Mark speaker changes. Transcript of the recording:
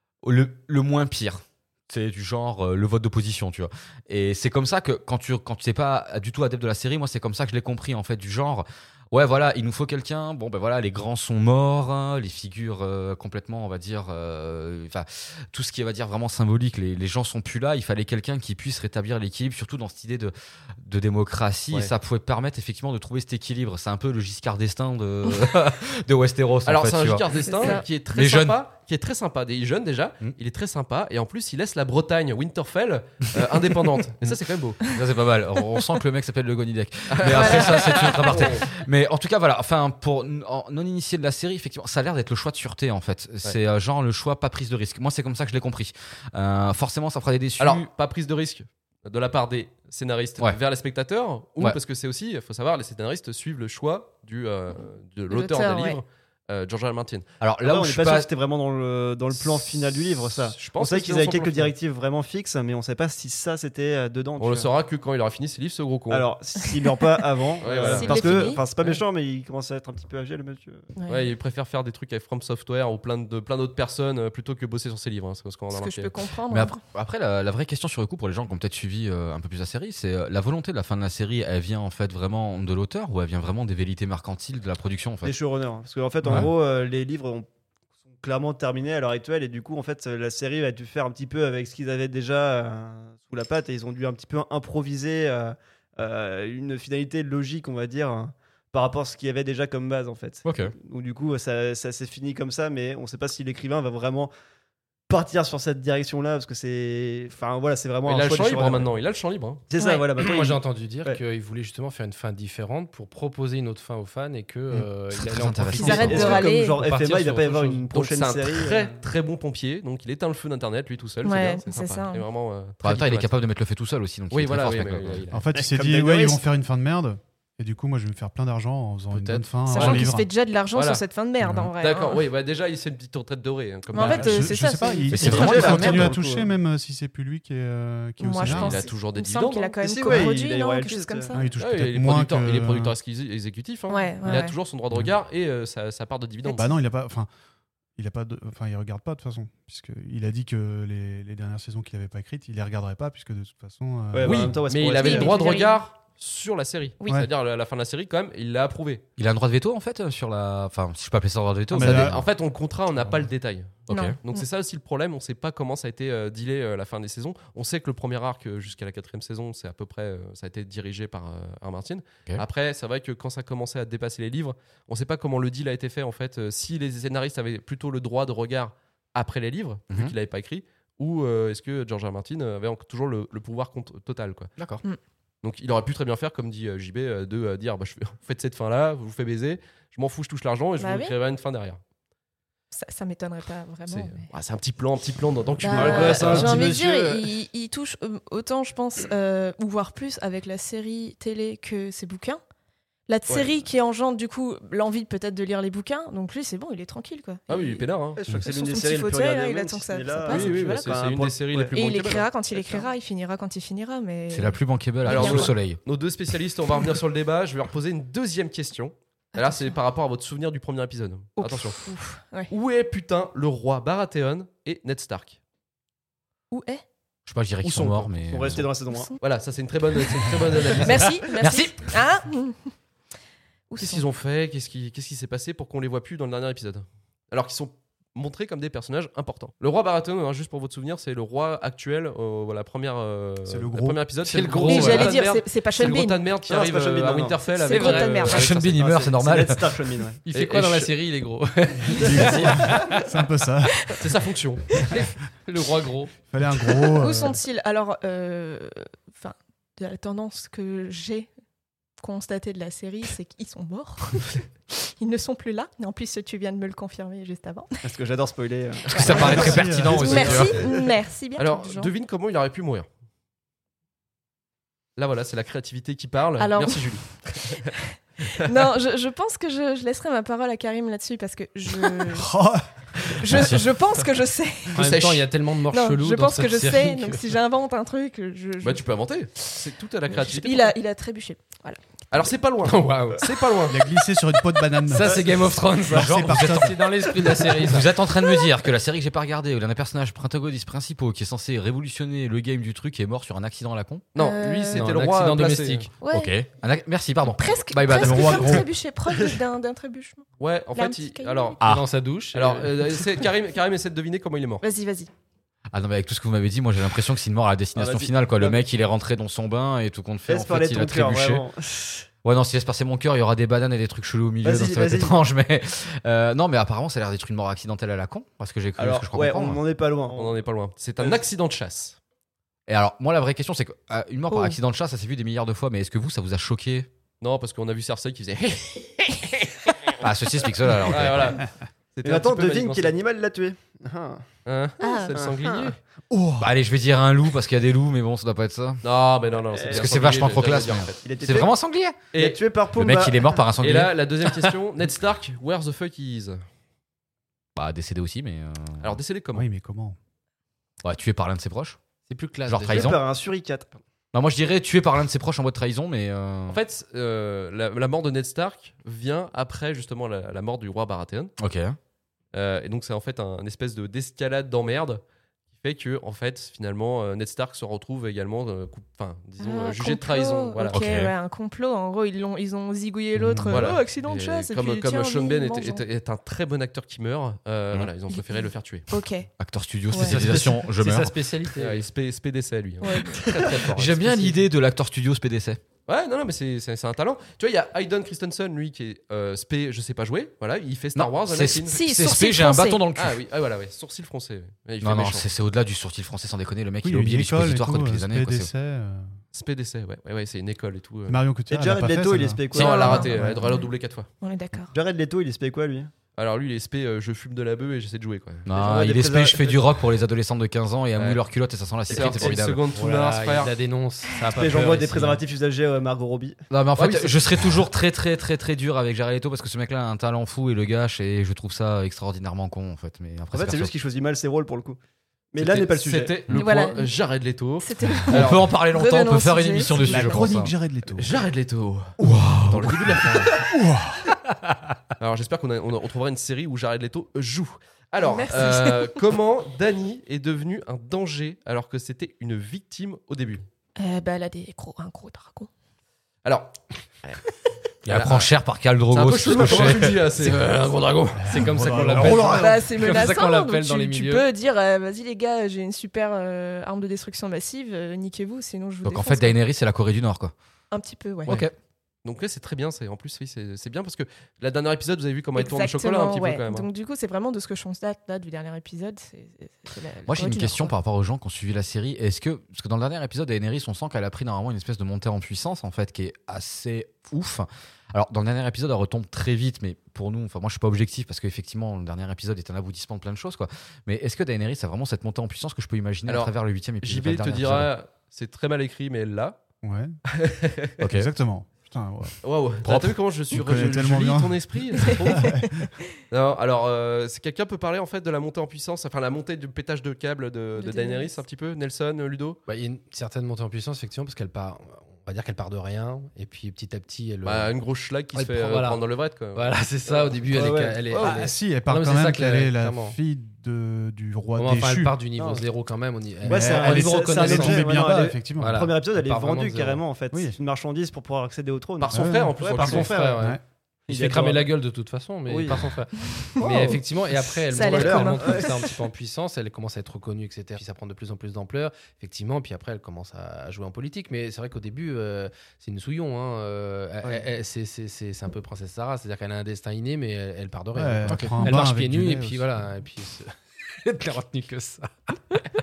Speaker 1: le, le moins pire. C'est du genre euh, le vote d'opposition, tu vois. Et c'est comme ça que quand tu quand tu n'es pas du tout adepte de la série, moi c'est comme ça que je l'ai compris en fait, du genre. Ouais, voilà, il nous faut quelqu'un. Bon, ben voilà, les grands sont morts, hein, les figures euh, complètement, on va dire, euh, enfin, tout ce qui est, on va dire, vraiment symbolique. Les, les gens sont plus là. Il fallait quelqu'un qui puisse rétablir l'équilibre, surtout dans cette idée de, de démocratie.
Speaker 2: Ouais.
Speaker 1: Et ça pouvait permettre effectivement de trouver cet équilibre. C'est un peu le Giscard d'Estaing de, de Westeros.
Speaker 2: Alors,
Speaker 1: en fait,
Speaker 2: c'est un
Speaker 1: tu vois.
Speaker 2: Giscard d'Estaing
Speaker 3: ça.
Speaker 2: qui est très
Speaker 1: Les
Speaker 2: sympa. Qui est très sympa. Des jeunes déjà.
Speaker 1: Hmm.
Speaker 2: Il est très sympa. Et en plus, il laisse la Bretagne, Winterfell, euh, indépendante. Et ça, c'est quand même beau.
Speaker 1: Ça, c'est pas mal. On, on sent que le mec s'appelle le Gonidec. Mais après, ça, c'est une autre
Speaker 4: Ah
Speaker 1: aparté. Mais en tout cas, voilà. Enfin, pour n- en- non initié de la série, effectivement, ça a l'air d'être le choix de sûreté, en fait. C'est euh, genre le choix pas prise de risque. Moi, c'est comme ça que je l'ai compris. Euh, forcément, ça fera des déçus.
Speaker 2: Alors, pas prise de risque. de la part des scénaristes
Speaker 1: Ouais.
Speaker 2: vers les spectateurs ou
Speaker 1: Ouais.
Speaker 2: parce que c'est aussi, il faut savoir, les scénaristes suivent le choix du, euh, de l'auteur
Speaker 3: l'auteur,
Speaker 2: des
Speaker 3: ouais.
Speaker 2: livres, euh, George R. R. Martin.
Speaker 1: Alors
Speaker 4: Là,
Speaker 1: là où
Speaker 4: Ah on
Speaker 1: je
Speaker 4: n'est
Speaker 1: suis
Speaker 4: pas sûr
Speaker 1: pas.
Speaker 4: que c'était vraiment dans le, dans le plan final du livre, ça.
Speaker 2: Je
Speaker 4: On
Speaker 2: pense
Speaker 4: savait
Speaker 2: que
Speaker 4: qu'ils
Speaker 2: c'est
Speaker 4: avaient
Speaker 2: dans son
Speaker 4: quelques
Speaker 2: plan final.
Speaker 4: directives vraiment fixes, mais on ne savait pas si ça c'était euh, dedans. tu
Speaker 2: On le
Speaker 4: vois.
Speaker 2: saura que quand il aura fini ses livres, ce gros con.
Speaker 4: Alors, s'il meurt pas avant, euh,
Speaker 2: Ouais, voilà.
Speaker 3: S'il
Speaker 4: parce
Speaker 3: l'est
Speaker 4: que,
Speaker 3: fini.
Speaker 4: enfin, c'est pas méchant, mais il commence à être un petit peu âgé, le monsieur.
Speaker 2: Ouais, il préfère faire des trucs avec From Software ou plein de plein d'autres personnes euh, plutôt que bosser sur ses livres. hein, c'est ce qu'on a
Speaker 3: Ce que je
Speaker 2: remarqué.
Speaker 3: peux comprendre. hein.
Speaker 1: Mais après, après, la, la vraie question sur le coup pour les gens qui ont peut-être suivi euh, un peu plus la série, c'est euh, la volonté de la fin de la série, elle vient en fait vraiment de l'auteur ou elle vient vraiment des velléités mercantiles de la production en fait
Speaker 4: Les showrunners. hein. Parce qu'en fait, en
Speaker 1: Ouais.
Speaker 4: gros, euh, les livres ont- sont clairement terminés à l'heure actuelle, et du coup, en fait, la série a dû faire un petit peu avec ce qu'ils avaient déjà euh, sous la patte, et ils ont dû un petit peu improviser euh, euh, une finalité logique, on va dire, hein, par rapport à ce qu'il y avait déjà comme base, en fait.
Speaker 1: Ok.
Speaker 4: Donc du coup, ça, ça s'est fini comme ça, mais on ne sait pas si l'écrivain va vraiment partir sur cette direction-là, parce que c'est, enfin voilà, c'est vraiment.
Speaker 2: Mais
Speaker 4: un
Speaker 2: Il a le
Speaker 4: choix
Speaker 2: champ
Speaker 4: du
Speaker 2: libre
Speaker 4: showrunner.
Speaker 2: maintenant. Il a le champ libre. hein.
Speaker 4: C'est ça,
Speaker 3: Ouais.
Speaker 4: voilà. Maintenant,
Speaker 5: Moi,
Speaker 4: il-
Speaker 5: j'ai entendu dire
Speaker 4: Ouais.
Speaker 5: qu'il voulait justement faire une fin différente pour proposer une autre fin aux fans et que
Speaker 2: Mm.
Speaker 5: euh,
Speaker 1: C'est
Speaker 5: il
Speaker 1: très
Speaker 5: allait en
Speaker 1: intéressant,
Speaker 5: profiter.
Speaker 3: Qu'ils arrêtent de
Speaker 4: Est-ce que
Speaker 3: râler.
Speaker 4: comme
Speaker 5: Pour
Speaker 4: genre
Speaker 5: partir
Speaker 4: FMA, il va
Speaker 5: sur
Speaker 4: pas y
Speaker 5: autre
Speaker 4: avoir
Speaker 5: chose.
Speaker 4: une
Speaker 2: Donc c'est
Speaker 4: prochaine
Speaker 2: un
Speaker 4: série.
Speaker 2: très
Speaker 4: euh,
Speaker 2: très bon pompier. Donc il éteint le feu d'internet lui tout seul.
Speaker 3: Ouais,
Speaker 2: c'est bien,
Speaker 3: c'est
Speaker 2: sympa.
Speaker 3: ça, hein.
Speaker 2: Il est vraiment. euh,
Speaker 1: En même temps,
Speaker 2: très
Speaker 1: il est
Speaker 2: motivateur.
Speaker 1: capable de mettre le fait tout seul aussi. Donc il
Speaker 2: Oui,
Speaker 1: est très
Speaker 2: voilà,
Speaker 1: fort,
Speaker 2: oui,
Speaker 1: ce mec,
Speaker 2: mais
Speaker 1: quoi.
Speaker 2: il a-
Speaker 6: En fait, il s'est
Speaker 4: Comme
Speaker 6: dit,
Speaker 4: Daenerys.
Speaker 6: ouais, ils vont faire une fin de merde. Et du coup, moi, je vais me faire plein d'argent en faisant une
Speaker 2: Peut-être.
Speaker 6: bonne fin.
Speaker 2: Sachant
Speaker 6: un
Speaker 3: Sachant qu'il
Speaker 6: livre.
Speaker 3: se fait déjà de l'argent
Speaker 2: Voilà.
Speaker 3: sur cette fin de merde, en vrai.
Speaker 2: D'accord.
Speaker 3: hein.
Speaker 2: Oui, bah déjà il fait une petite retraite dorée. hein, comme
Speaker 3: Mais en
Speaker 2: ça.
Speaker 3: fait,
Speaker 6: Je,
Speaker 3: euh,
Speaker 6: Bah, je
Speaker 3: c'est ça,
Speaker 6: sais pas,
Speaker 3: c'est-
Speaker 6: il,
Speaker 1: Mais c'est
Speaker 6: il
Speaker 1: vraiment
Speaker 4: la
Speaker 6: continue
Speaker 4: merde,
Speaker 6: à
Speaker 4: pour le
Speaker 6: toucher,
Speaker 4: coup.
Speaker 6: même euh, si c'est plus lui qui est, euh, qui est au
Speaker 3: Moi, je
Speaker 6: scénar.
Speaker 3: pense.
Speaker 2: il a toujours des
Speaker 3: il me semble
Speaker 2: dividendes.
Speaker 3: qu'il a
Speaker 2: hein.
Speaker 3: quand même
Speaker 4: Si, si, ouais,
Speaker 3: coproduit,
Speaker 4: il euh. a les
Speaker 3: non, quelque
Speaker 4: royalties,
Speaker 3: chose comme ça.
Speaker 6: Ah, il touche
Speaker 2: Ouais, il,
Speaker 6: peut-être
Speaker 2: est
Speaker 6: moins
Speaker 2: producteur,
Speaker 6: que...
Speaker 2: il est producteur exé- exécutif. hein.
Speaker 3: Ouais,
Speaker 2: il
Speaker 3: ouais,
Speaker 2: a
Speaker 3: ouais.
Speaker 2: toujours son droit de regard et euh, sa, sa part de dividende.
Speaker 6: Bah non, il a pas. Enfin, il a pas. De... Enfin, il regarde pas de toute façon, puisque il a dit que les, les dernières saisons qu'il avait pas écrites, il les regarderait pas, puisque de toute façon.
Speaker 4: Ouais,
Speaker 6: euh,
Speaker 2: oui,
Speaker 4: en même temps, ouais, c'est
Speaker 2: mais
Speaker 4: pour
Speaker 2: il
Speaker 4: être
Speaker 2: avait le
Speaker 4: clair.
Speaker 2: droit de
Speaker 3: Oui.
Speaker 2: regard sur la série.
Speaker 3: Oui.
Speaker 2: C'est-à-dire à la fin de la série, quand même, il l'a approuvé.
Speaker 1: Il a un droit de veto en fait euh, sur la. Enfin, je peux appeler ça un droit de
Speaker 2: Ah,
Speaker 1: veto.
Speaker 6: Mais
Speaker 1: ça
Speaker 6: là-
Speaker 1: dé-
Speaker 2: En fait, on le contrat, on n'a pas le détail.
Speaker 1: Ok.
Speaker 3: Non. Mm.
Speaker 2: Donc c'est ça aussi le problème, on sait pas comment ça a été euh, dealé euh, la fin des saisons. On sait que le premier arc euh, jusqu'à la quatrième saison, c'est à peu près, euh, ça a été dirigé par euh, R. Martin.
Speaker 1: Ok.
Speaker 2: Après, c'est vrai que quand ça commençait à dépasser les livres, on sait pas comment le deal a été fait en fait. Euh, si les scénaristes avaient plutôt le droit de regard après les livres, vu
Speaker 1: Mhm.
Speaker 2: qu'il n'avait pas écrit, ou euh, est-ce que George R. R. Martin euh, avait en- toujours le, le pouvoir cont- total quoi.
Speaker 1: D'accord.
Speaker 3: Mm.
Speaker 2: Donc il aurait pu très bien faire, comme dit euh, JB, euh, de euh, dire bah, je fais, faites cette fin là, vous vous faites baiser, je m'en fous, je touche l'argent et je
Speaker 3: Bah
Speaker 2: vous
Speaker 3: oui.
Speaker 2: écrirai une fin derrière.
Speaker 3: Ça, ça m'étonnerait pas
Speaker 2: C'est
Speaker 3: vraiment. mais-
Speaker 2: ah, c'est un petit plan, un petit plan dans dans que tu
Speaker 3: Bah,
Speaker 2: vois le hein, gosse,
Speaker 4: c'est un
Speaker 3: J'ai
Speaker 4: petit
Speaker 3: envie de
Speaker 4: monsieur,
Speaker 3: dire,
Speaker 4: euh.
Speaker 3: il, il touche euh, autant, je pense, euh, ou voire plus avec la série télé que ses bouquins. La série qui engendre du coup l'envie peut-être de lire les bouquins. Donc lui, c'est bon, il est tranquille quoi.
Speaker 2: Ah oui, il est
Speaker 3: il,
Speaker 2: peinard. hein.
Speaker 4: Je crois que c'est
Speaker 3: Sur
Speaker 4: l'une des
Speaker 3: son
Speaker 4: séries les
Speaker 3: petit
Speaker 4: plus
Speaker 3: fauteuil, là,
Speaker 4: regardées.
Speaker 3: il
Speaker 4: même
Speaker 3: attend que
Speaker 4: si
Speaker 3: ça-
Speaker 4: c'est
Speaker 3: ça
Speaker 4: là,
Speaker 3: passe,
Speaker 2: Oui,
Speaker 3: et
Speaker 2: oui,
Speaker 3: puis
Speaker 2: bah,
Speaker 3: voilà,
Speaker 2: c'est
Speaker 4: quoi.
Speaker 2: c'est une
Speaker 4: Un
Speaker 2: des séries les
Speaker 4: point-
Speaker 2: plus
Speaker 3: et il
Speaker 2: bankable.
Speaker 3: écrira quand il écrira, il finira quand il finira. Mais
Speaker 1: C'est la plus bankable
Speaker 2: Alors, euh,
Speaker 1: alors le
Speaker 2: je-
Speaker 1: soleil.
Speaker 2: Nos deux spécialistes, on va revenir sur le débat. Je vais leur poser une deuxième question. Et Là, c'est par rapport à votre souvenir du premier épisode.
Speaker 3: Oh,
Speaker 2: Attention.
Speaker 3: pff, Ah, ouf, ouais.
Speaker 2: Où est putain le roi Baratheon et Ned Stark
Speaker 3: Où est
Speaker 1: Je sais pas, je dirais
Speaker 2: Où
Speaker 1: qu'ils
Speaker 2: sont,
Speaker 1: sont morts, mais. euh,
Speaker 4: Ils sont restés dans la saison 1.
Speaker 2: Voilà, ça c'est une très bonne, c'est une très bonne analyse.
Speaker 3: Merci, merci.
Speaker 1: Merci.
Speaker 3: Hein Où
Speaker 2: Qu'est-ce
Speaker 3: sont-
Speaker 2: qu'ils ont fait Qu'est-ce qui, qu'est-ce qui s'est passé pour qu'on les voit plus dans le dernier épisode Alors qu'ils sont montrés comme des personnages importants. Le roi Baratheon, hein, juste pour votre souvenir, c'est le roi actuel. euh, voilà, première, euh,
Speaker 6: C'est le gros.
Speaker 2: premier épisode,
Speaker 1: C'est le gros,
Speaker 3: Et
Speaker 1: ouais.
Speaker 3: j'allais
Speaker 2: tas de
Speaker 3: dire,
Speaker 2: merde.
Speaker 3: c'est- c'est pas
Speaker 2: Oh, C'est
Speaker 3: Sean
Speaker 2: le gros
Speaker 3: Bean.
Speaker 2: tas de merde qui
Speaker 4: Non, c'est
Speaker 2: arrive
Speaker 4: pas Sean
Speaker 2: euh,
Speaker 4: Bean,
Speaker 2: à
Speaker 4: non, non.
Speaker 2: Winterfell
Speaker 3: C'est
Speaker 2: avec euh,
Speaker 3: le gros tas de merde.
Speaker 2: avec
Speaker 1: Sean
Speaker 2: sa-
Speaker 1: Bean, il meurt, c'est normal.
Speaker 4: Ned Stark, Sean Bean, ouais.
Speaker 5: Il
Speaker 2: Et-
Speaker 5: fait quoi
Speaker 2: et
Speaker 5: dans la
Speaker 2: je-
Speaker 5: série Il est gros.
Speaker 6: C'est un peu ça.
Speaker 2: C'est sa fonction.
Speaker 5: le roi gros.
Speaker 6: Il fallait un gros. euh,
Speaker 3: Où sont-ils Alors, euh, enfin, de la tendance que j'ai constatée de la série, c'est qu'ils sont morts. Ils ne sont plus là. Et en plus, tu viens de me le confirmer juste avant.
Speaker 4: Parce que j'adore spoiler. euh.
Speaker 1: Parce que ça paraît très
Speaker 6: Merci,
Speaker 1: pertinent
Speaker 6: euh,
Speaker 1: aussi. tu vois.
Speaker 3: Merci, merci bien.
Speaker 2: Alors,
Speaker 3: Jean.
Speaker 2: devine comment il aurait pu mourir. Là, voilà, c'est la créativité qui parle.
Speaker 3: Alors-
Speaker 2: Merci, Julie.
Speaker 3: non, je, je pense que je, je laisserai ma parole à Karim là-dessus parce que je,
Speaker 6: Oh,
Speaker 3: je,
Speaker 1: Merci.
Speaker 3: je pense que je sais.
Speaker 5: En même
Speaker 2: sèche.
Speaker 5: temps, il y a tellement de morts
Speaker 3: Non,
Speaker 5: chelous.
Speaker 3: je
Speaker 5: dans
Speaker 3: pense que
Speaker 5: cette
Speaker 3: je
Speaker 5: série
Speaker 3: sais.
Speaker 5: que-
Speaker 3: Donc, si j'invente un truc, je. je-
Speaker 2: Bah, tu peux inventer. C'est tout à la créativité.
Speaker 3: il, a, il a trébuché. Voilà.
Speaker 2: Alors, c'est pas loin.
Speaker 5: Waouh.
Speaker 2: C'est pas loin.
Speaker 6: il a glissé sur une peau de banane.
Speaker 5: Ça, c'est Game of Thrones. ça.
Speaker 6: Genre, c'est par
Speaker 5: vous êtes-
Speaker 6: contre.
Speaker 5: c'est dans l'esprit de la série. ça.
Speaker 1: Vous êtes en train de me dire que la série que j'ai pas regardée, où l'un des personnages protagonistes principaux qui est censé révolutionner le game du truc est mort sur un accident à la con.
Speaker 2: Non,
Speaker 3: Euh,
Speaker 2: lui, c'était
Speaker 5: Non,
Speaker 2: le
Speaker 5: un
Speaker 2: roi
Speaker 5: accident
Speaker 2: placé.
Speaker 5: domestique.
Speaker 3: Ouais.
Speaker 1: Ok. Un ac- Merci, pardon.
Speaker 3: Presque,
Speaker 1: Bye bye.
Speaker 3: presque
Speaker 6: Le roi
Speaker 3: comme
Speaker 6: gros.
Speaker 3: trébuché, proche d'un d'un trébuchement.
Speaker 2: Ouais, en
Speaker 3: Là, un
Speaker 2: fait,
Speaker 3: petit
Speaker 2: il-
Speaker 3: caillou.
Speaker 2: alors,
Speaker 1: Ah.
Speaker 5: Dans sa douche. et-
Speaker 2: alors euh, c'est- Karim, Karim essaie de deviner comment il est mort.
Speaker 3: Vas-y, vas-y.
Speaker 1: Ah non, mais avec tout ce que vous m'avez dit, moi j'ai l'impression que c'est une mort à la destination
Speaker 4: Ah, vas-y.
Speaker 1: finale. Quoi. Le
Speaker 4: Ah,
Speaker 1: mec, il est rentré dans son bain et tout compte fait,
Speaker 4: Laisse
Speaker 1: en fait,
Speaker 4: parler
Speaker 1: il
Speaker 4: ton
Speaker 1: a
Speaker 4: cœur,
Speaker 1: trébuché.
Speaker 4: vraiment.
Speaker 1: Ouais, non, si laisse passer mon cœur, il y aura des bananes et des trucs chelous au milieu,
Speaker 4: Vas-y,
Speaker 1: donc ça va être
Speaker 4: vas-y.
Speaker 1: étrange. Mais euh, non, mais apparemment, ça a l'air d'être une mort accidentelle à la con, parce que j'ai cru, parce
Speaker 4: Alors,
Speaker 1: que je crois
Speaker 4: ouais, on
Speaker 1: comprendre.
Speaker 4: n'en est pas loin.
Speaker 2: On en est pas loin. C'est un accident de chasse.
Speaker 1: Et alors, moi, la vraie question, c'est que euh, une mort
Speaker 3: Oh.
Speaker 1: par accident de chat, ça s'est vu des milliards de fois, mais est-ce que vous, ça vous a choqué
Speaker 2: Non, parce qu'on a vu Cersei qui faisait.
Speaker 1: Ah, ceci explique cela. Alors, ok.
Speaker 2: Ouais, voilà. C'était
Speaker 4: Mais
Speaker 2: un
Speaker 4: attends,
Speaker 2: petit peu
Speaker 4: devine quel
Speaker 2: malencontreux.
Speaker 4: animal l'a tué. Ah.
Speaker 2: Hein
Speaker 3: Ah.
Speaker 2: C'est le sanglier.
Speaker 6: Oh
Speaker 1: Bah, allez, je vais dire un loup parce qu'il y a des loups, mais bon, ça doit pas être ça.
Speaker 2: Non, mais non, non.
Speaker 4: Parce
Speaker 2: le
Speaker 1: Parce
Speaker 4: un
Speaker 1: que c'est
Speaker 2: sanglier,
Speaker 1: vachement
Speaker 2: j'ai
Speaker 1: trop
Speaker 2: déjà
Speaker 1: classe.
Speaker 2: dit, en
Speaker 1: mais-
Speaker 2: fait.
Speaker 4: Il a été
Speaker 1: C'est
Speaker 4: tué-
Speaker 1: vraiment un sanglier.
Speaker 4: il a
Speaker 2: Et,
Speaker 4: tué par
Speaker 1: Le
Speaker 4: Pumba.
Speaker 1: mec, il est mort par un
Speaker 2: et
Speaker 1: sanglier.
Speaker 2: là, la deuxième question Ned Stark, where the fuck he is
Speaker 1: Bah, décédé aussi, mais. euh,
Speaker 2: Alors, décédé comment
Speaker 6: Oui, mais comment
Speaker 1: ouais, tué par l'un de ses proches.
Speaker 5: C'est plus classe.
Speaker 1: Genre
Speaker 5: déjà.
Speaker 4: Tué
Speaker 1: trahison.
Speaker 4: par un suricate.
Speaker 1: Bah, moi, je dirais tué par l'un de ses proches en mode trahison, mais. euh,
Speaker 2: En fait, euh, la, la mort de Ned Stark vient après justement la, la mort du roi Baratheon.
Speaker 1: Ok.
Speaker 2: Euh, et donc, c'est en fait un, une espèce de d'escalade d'emmerde qui fait que, en fait, finalement, euh, Ned Stark se retrouve également, euh, coup- enfin, disons,
Speaker 3: Ah,
Speaker 2: euh, jugé de
Speaker 3: complot.
Speaker 2: trahison. Voilà.
Speaker 3: Ok,
Speaker 1: Ok.
Speaker 3: ouais, un complot. En gros, ils, l'ont, ils ont zigouillé l'autre.
Speaker 2: Voilà.
Speaker 3: Oh, accident de
Speaker 2: Et
Speaker 3: chasse. et
Speaker 2: comme
Speaker 3: puis,
Speaker 2: comme
Speaker 3: tiens,
Speaker 2: Sean
Speaker 3: lui,
Speaker 2: Ben est,
Speaker 3: vengeance.
Speaker 2: est- est un très bon acteur qui meurt, euh,
Speaker 1: Mhm.
Speaker 2: voilà, ils ont préféré le faire tuer.
Speaker 3: Ok. Ouais.
Speaker 1: Acteur studio,
Speaker 3: Ouais.
Speaker 1: spécialisation, je
Speaker 5: C'est
Speaker 1: meurs.
Speaker 5: sa spécialité.
Speaker 2: Ouais, il se pé- se pédécé à lui. hein.
Speaker 3: Ouais,
Speaker 2: Très, très fort, hein.
Speaker 1: J'aime bien
Speaker 2: Spécial.
Speaker 1: l'idée de l'acteur studio SPDC.
Speaker 2: Ouais, non, non, mais c'est- c'est c'est un talent. Tu vois, il y a Hayden Christensen, lui, qui est euh, spé, je sais pas jouer. Voilà, il fait Star Wars.
Speaker 1: c'est
Speaker 2: Anakin.
Speaker 3: Si,
Speaker 1: c'est
Speaker 3: sourcil
Speaker 1: SP, j'ai un
Speaker 3: français.
Speaker 1: bâton dans le cul.
Speaker 2: Ah oui, ah, voilà, ouais, sourcil français. ouais. Ouais, il
Speaker 1: non,
Speaker 2: fait
Speaker 1: non,
Speaker 2: méchant.
Speaker 1: c'est c'est au-delà du sortil français, sans déconner. Le mec, il
Speaker 6: y
Speaker 1: a
Speaker 6: a
Speaker 1: oublié
Speaker 6: une
Speaker 1: les
Speaker 6: école et
Speaker 1: suppositoires quoi,
Speaker 6: tout,
Speaker 1: depuis
Speaker 6: euh,
Speaker 1: des années. quoi,
Speaker 6: SPDC,
Speaker 1: c'est-
Speaker 6: euh,
Speaker 2: SPDC, ouais, ouais, ouais, c'est une école et tout. euh.
Speaker 6: Marion Cotillard.
Speaker 4: Et
Speaker 6: elle a
Speaker 4: Jared
Speaker 6: pas fait,
Speaker 4: Leto, il est
Speaker 6: celle-là.
Speaker 4: spé quoi
Speaker 2: Non, elle l'a
Speaker 3: Ah,
Speaker 2: raté,
Speaker 3: ouais.
Speaker 2: elle doit la doubler 4 fois.
Speaker 3: on est d'accord.
Speaker 4: Jared Leto, il est spé quoi lui
Speaker 2: Alors lui, il est spé, euh, je fume de la bœuf et j'essaie de jouer, quoi.
Speaker 1: Non,
Speaker 4: Ouais,
Speaker 1: il
Speaker 4: des
Speaker 1: est spé,
Speaker 4: présents-
Speaker 1: je fais du rock pour les adolescents de 15 ans et à
Speaker 2: Ouais.
Speaker 1: mouiller leur culotte et ça sent la
Speaker 2: C'est
Speaker 1: cigarette, c'est
Speaker 2: sorti
Speaker 1: formidable.
Speaker 2: seconde to
Speaker 5: Voilà,
Speaker 2: Mars,
Speaker 5: il
Speaker 2: frère.
Speaker 5: la dénonce. Ça a pas
Speaker 4: Et
Speaker 5: peur
Speaker 4: J'envoie des
Speaker 5: ici.
Speaker 4: préservatifs usagés à Margot Robbie.
Speaker 1: Non, mais en
Speaker 2: Ouais,
Speaker 1: fait,
Speaker 2: mais c'est-
Speaker 1: je serais toujours très, très, très, très dur avec Jared Leto parce que ce mec-là a un talent fou et le gâche et je trouve ça extraordinairement con en fait. Mais après,
Speaker 4: En fait, c'est
Speaker 1: perso.
Speaker 4: juste qu'il choisit mal ses rôles pour le coup. Mais là
Speaker 2: C'était-
Speaker 4: n'est pas le sujet.
Speaker 2: C'était le
Speaker 3: Voilà.
Speaker 2: point euh, Jared Leto.
Speaker 3: C'était
Speaker 1: On
Speaker 2: Alors,
Speaker 1: peut en parler longtemps, on
Speaker 3: revenons
Speaker 1: peut
Speaker 3: au
Speaker 1: faire une
Speaker 3: sujet.
Speaker 1: émission dessus,
Speaker 6: La
Speaker 1: je pense.
Speaker 6: chronique
Speaker 1: hein.
Speaker 6: Jared Leto.
Speaker 2: Jared Leto. Dans le début de la fin. Alors j'espère qu'on a- on a- on trouvera une série où Jared Leto euh, joue. Alors,
Speaker 3: Merci.
Speaker 2: euh, comment Danny est devenu un danger alors que c'était une victime au début
Speaker 3: Euh, bah, elle a des gros, un gros dragon.
Speaker 2: Alors,
Speaker 1: Il
Speaker 2: Voilà.
Speaker 1: apprend cher par Cal
Speaker 2: c'est un
Speaker 1: Drogo.
Speaker 2: peu
Speaker 1: c'est
Speaker 2: chelou
Speaker 1: ce que
Speaker 2: comment
Speaker 1: je
Speaker 2: tu le dis là. Oh, C'est euh, un gros dragon.
Speaker 5: C'est comme ça qu'on
Speaker 6: Oh là là.
Speaker 5: l'appelle.
Speaker 6: Oh là là.
Speaker 3: Bah, c'est
Speaker 5: comme ça
Speaker 3: menaçant.
Speaker 5: qu'on l'appelle
Speaker 3: donc
Speaker 5: dans
Speaker 3: tu,
Speaker 5: les
Speaker 3: tu
Speaker 5: milieux.
Speaker 3: peux dire, euh, vas-y les gars, j'ai une super euh, arme de destruction massive, euh, niquez-vous, sinon je vous
Speaker 1: fais. Donc en
Speaker 3: défonce.
Speaker 1: fait, Daenerys, c'est la Corée du Nord quoi.
Speaker 3: un petit peu, ouais.
Speaker 1: Ok.
Speaker 2: Donc là, c'est très bien. C'est en plus, oui, c'est c'est bien parce que la dernière épisode, vous avez vu comment elle tourne le
Speaker 3: Exactement,
Speaker 2: chocolat un petit
Speaker 3: ouais.
Speaker 2: peu quand même. hein.
Speaker 3: Donc du coup, c'est vraiment de ce que je constate là du dernier épisode. c'est- c'est- c'est la- la
Speaker 1: Moi j'ai
Speaker 3: Corée
Speaker 1: une
Speaker 3: du
Speaker 1: question
Speaker 3: Nord,
Speaker 1: par rapport aux gens qui ont suivi la série. Est-ce que, parce que dans le dernier épisode, Daenerys, on sent qu'elle a pris normalement une espèce de montée en puissance en fait qui est assez ouf. Alors dans le dernier épisode, elle retombe très vite, mais pour nous, enfin moi je suis pas objectif parce qu'effectivement le dernier épisode est un aboutissement de plein de choses quoi. Mais est-ce que Daenerys a vraiment cette montée en puissance que je peux imaginer
Speaker 2: Alors,
Speaker 1: à travers le huitième épisode
Speaker 2: JB
Speaker 1: enfin,
Speaker 2: te
Speaker 1: le dernier
Speaker 2: dira, c'est très mal écrit, mais elle l'a.
Speaker 6: Ouais,
Speaker 1: épisode. Ok.
Speaker 6: exactement. Putain, ouais.
Speaker 2: Waouh, t'as
Speaker 1: Propre.
Speaker 2: vu comment je suis
Speaker 6: On connaît
Speaker 2: je- je
Speaker 6: tellement
Speaker 2: lis
Speaker 6: bien.
Speaker 2: ton esprit c'est trop ouf. Non, alors, euh, c'est quelqu'un peut parler en fait de la montée en puissance, enfin la montée du pétage de câble de,
Speaker 3: De
Speaker 2: de Daenerys
Speaker 3: Daenerys.
Speaker 2: un petit peu, Nelson, euh, Ludo
Speaker 5: Bah, Il y a une certaine montée en puissance, effectivement, parce qu'elle part, on va dire qu'elle part de rien, et puis petit à petit, elle.
Speaker 2: Bah, Une grosse schlag qui
Speaker 5: Ouais,
Speaker 2: se fait
Speaker 5: prend-
Speaker 2: euh,
Speaker 5: voilà.
Speaker 2: prendre dans le vrai quoi.
Speaker 5: Voilà, c'est ça, au début,
Speaker 4: Ouais,
Speaker 5: elle
Speaker 4: Oh,
Speaker 5: est.
Speaker 4: ouais.
Speaker 5: Elle est-
Speaker 6: Ah,
Speaker 5: elle est-
Speaker 6: si, elle part
Speaker 5: Non, mais
Speaker 6: quand
Speaker 5: c'est
Speaker 6: même
Speaker 5: ça que
Speaker 6: qu'elle
Speaker 5: la-
Speaker 6: est la
Speaker 5: clairement.
Speaker 6: fille de, du roi
Speaker 5: Ouais, enfin, elle
Speaker 6: déchu.
Speaker 5: part du niveau
Speaker 4: Non.
Speaker 5: zéro quand même. On y,
Speaker 6: Ouais, c'est un-
Speaker 5: on y
Speaker 6: c'est-
Speaker 4: c'est un
Speaker 5: reconnaît
Speaker 6: Elle est
Speaker 4: Non, mais
Speaker 6: tombée bien
Speaker 4: non,
Speaker 6: bas,
Speaker 4: elle est-
Speaker 6: effectivement.
Speaker 5: Voilà.
Speaker 4: Premier épisode, elle est
Speaker 5: Part vraiment de
Speaker 4: vendue
Speaker 5: zéro.
Speaker 4: carrément en fait.
Speaker 6: Oui.
Speaker 4: C'est une marchandise pour pouvoir accéder au trône.
Speaker 2: Par son
Speaker 6: Ouais,
Speaker 2: frère en plus.
Speaker 4: ouais,
Speaker 2: en
Speaker 4: par
Speaker 2: plus.
Speaker 4: son frère,
Speaker 5: ouais.
Speaker 6: Ouais.
Speaker 5: Il se
Speaker 4: Il
Speaker 5: fait cramer
Speaker 4: adore.
Speaker 5: la gueule de toute façon, mais
Speaker 4: Oui.
Speaker 5: par son frère.
Speaker 4: Oh.
Speaker 5: Mais effectivement, et après, elle
Speaker 3: Ça a
Speaker 5: monte,
Speaker 4: l'air
Speaker 5: elle
Speaker 4: cool,
Speaker 5: monte
Speaker 4: hein.
Speaker 5: comme ça un petit peu en puissance, elle commence à être reconnue, etc. Puis ça prend de plus en plus d'ampleur, effectivement. Puis après, elle commence à jouer en politique. Mais c'est vrai qu'au début, euh, c'est une souillon. hein, euh, elle-
Speaker 4: Ouais.
Speaker 5: elle- c'est- C'est c'est- c'est un peu princesse Sarah, c'est-à-dire qu'elle a un destin inné, mais elle, elle part de rien.
Speaker 6: Ouais,
Speaker 5: quoi.
Speaker 6: elle prend un
Speaker 5: Elle
Speaker 6: bain
Speaker 5: marche
Speaker 6: avec
Speaker 5: pieds
Speaker 6: du
Speaker 5: nus,
Speaker 6: lait
Speaker 5: et puis
Speaker 6: aussi.
Speaker 5: voilà. Et puis, c'est- elle n'a retenu que ça.